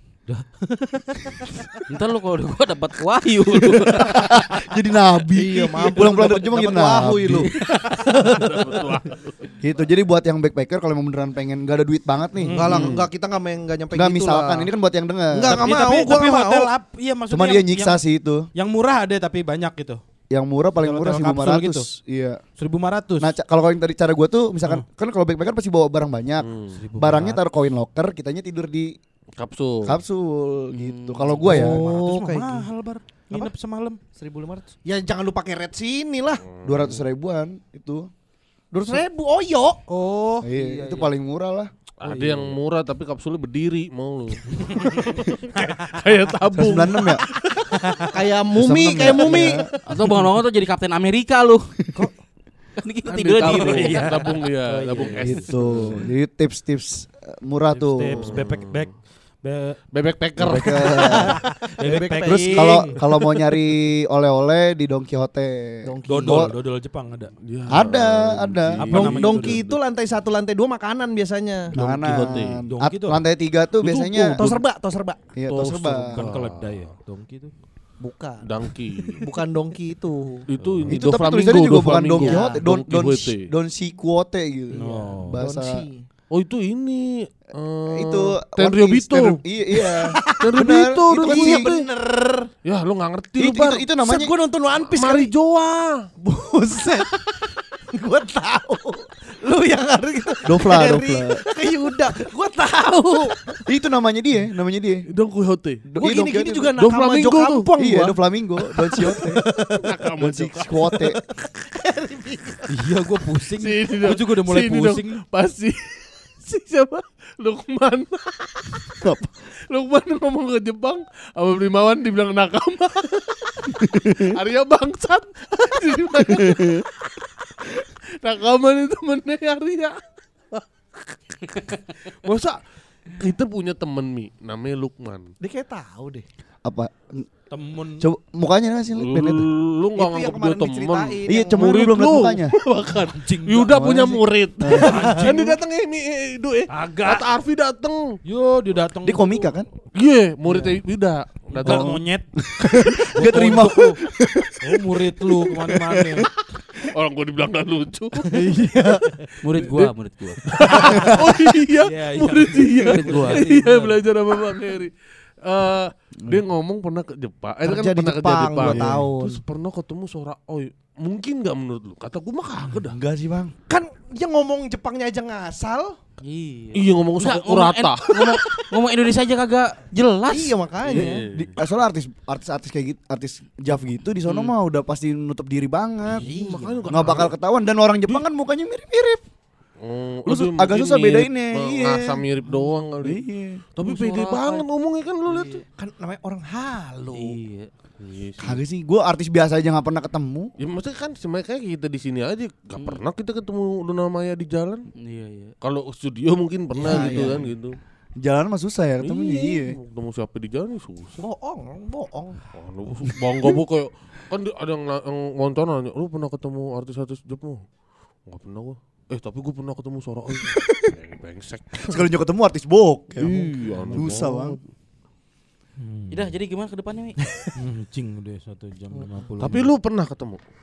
Ntar lu kalau gua dapat wahyu lu. jadi nabi Iya, mampus pulang-pulang dapat- dari Jepang jadi nabi lu. gitu jadi buat yang backpacker kalau emang beneran pengen gak ada duit banget nih Enggak lah, enggak kita enggak main enggak nyampe Nggak gitu misalkan lah. ini kan buat yang dengar Enggak, enggak mau, tapi, gua tapi enggak hotel mau. up, iya maksudnya Cuma dia nyiksa yang, sih itu Yang murah ada tapi banyak gitu. yang murah paling murah Hotel 1500 kapsul gitu. iya 1500. nah kalau yang tadi cara gua tuh misalkan kan kalau backpacker pasti bawa barang banyak Hmm. barangnya taruh koin locker kitanya tidur di Kapsul. kapsul gitu kalau gua ya Oh, 500 mah kayak mahal bar. Nginep semalam. 1500. Ya jangan lu pakai red sini lah. dua ratus ribuan itu 200 ribu oyo. Oh, iya, itu paling murah lah Ada yang murah tapi kapsulnya berdiri mau lu. Kayak tabung. 96 ya Kayak mumi, kayak ya? mumi. Iya. Atau bangun-bangun tuh jadi Kapten Amerika lu. Kok? Kan kita tidurnya di tabung, gitu. tabung dia, tabung es. gitu jadi tips-tips eh, murah tuh tips backpack back. Be, Bebek packer. backpack. terus kalau kalau mau nyari oleh-oleh di Don Quixote dodol, dodol Jepang ada. Ya. ada ada Apa dongki itu? itu lantai satu, lantai dua makanan biasanya. Don Quixote. Makanan. Don At- Quixote. lantai tiga tuh biasanya Tos serba, tos serba. iya tos serba Bukan keledai ya, dongki itu. Bukan. Dangki. Bukan dongki itu. Itu ini itu Do tapi tulisannya juga Do bukan Don. Quixote Don Don Quixote. Don Quixote gitu bahasa. Oh itu ini eh, itu Tenryo Bito. Tenryo- Iya, iya. Tenryo Bito itu udah kan iya, bener. Ya lu nggak ngerti Itu, lu bar. itu, itu namanya gue nonton One Piece kali. Marijoa. Buset. gue tahu. Lu yang harus gitu. Dofla, Dofla. Ke Yuda. Gue tahu. itu namanya dia, namanya dia. Don Quixote. Do- Gue iya, gini-gini Don juga nakama Flamingo Jo tuh. Kampong Iya, gua. Don Flamingo, Don Quixote, Don Quixote. Iya gue pusing. Gue juga udah mulai pusing. Pasti si siapa? Lukman. Lukman ngomong ke Jepang sama Primawan dibilang nakama. Arya bangsat. Nakama nih temennya Arya. Masa kita punya temen Mi namanya Lukman. Dia kayak tahu deh. Apa? Temen. Coba mukanya nggak sih lu pengen itu? Lu nggak Itu nganggap dia temen. Iya, belum lihat lu. mukanya. Bahkan Anjing. Yuda punya murid. Kan dia datang eh, Mi, eh, Du eh. Agak. Kata Arfi datang. Yo dia datang. Dia komika kan? Iya, muridnya Yuda. Datang monyet. Gak terima. Oh murid lu ke mana-mana. Orang gua dibilang gak lucu. Murid gua, murid gua. oh iya, Iya, iya. murid iya. Murid gua. Iya belajar sama Bang Heri. Eh, dia ngomong pernah ke Jepang. Eh, kan Kerja di pernah kerja Jepang, di Jepang. dua tahun. Terus pernah ketemu Sora Oi. Mungkin nggak menurut lu? Kata gua mah kagak dah. Enggak sih, Bang. Kan dia ngomong Jepangnya aja ngasal. Iya. Iya ngomong sama ngomong, en- ngomong, ngomong Indonesia aja kagak jelas. Iya makanya. Iya. Di, soalnya artis artis-artis kayak gitu, artis Jav gitu di sono mah udah pasti nutup diri banget. Iya, makanya Nggak bakal ketahuan dan orang Jepang kan mukanya mirip-mirip. Oh, Lu su- agak susah mirip, bedainnya, Bang, iya. Mirip doang kali. Iya. Tapi Ngomong pede banget ngomongnya kan lu lihat tuh. Kan namanya orang halu. Iya. Iya sih. Kagak sih, gua artis biasa aja nggak pernah ketemu. Ya maksudnya kan sebenarnya kayak kita di sini aja gak pernah kita ketemu Luna Maya di jalan. Iya, iya. Kalau studio mungkin pernah Iya, gitu iya. kan gitu. Jalan mah susah ya ketemunya. Iya. Ketemu siapa di jalan ya susah. Bohong, bohong. Oh, lu bangga bu kayak kan ada yang, yang ngonton nanya, lu pernah ketemu artis-artis Jepang? Enggak pernah gua. Eh tapi gua pernah ketemu Sora Oi. Bengsek. Sekali ketemu artis bok. Ya, Iya, aneh susah, banget. Bang. Udah, jadi gimana ke depannya, Mi? Hmm, cing udah satu jam 50 Tapi lu pernah ketemu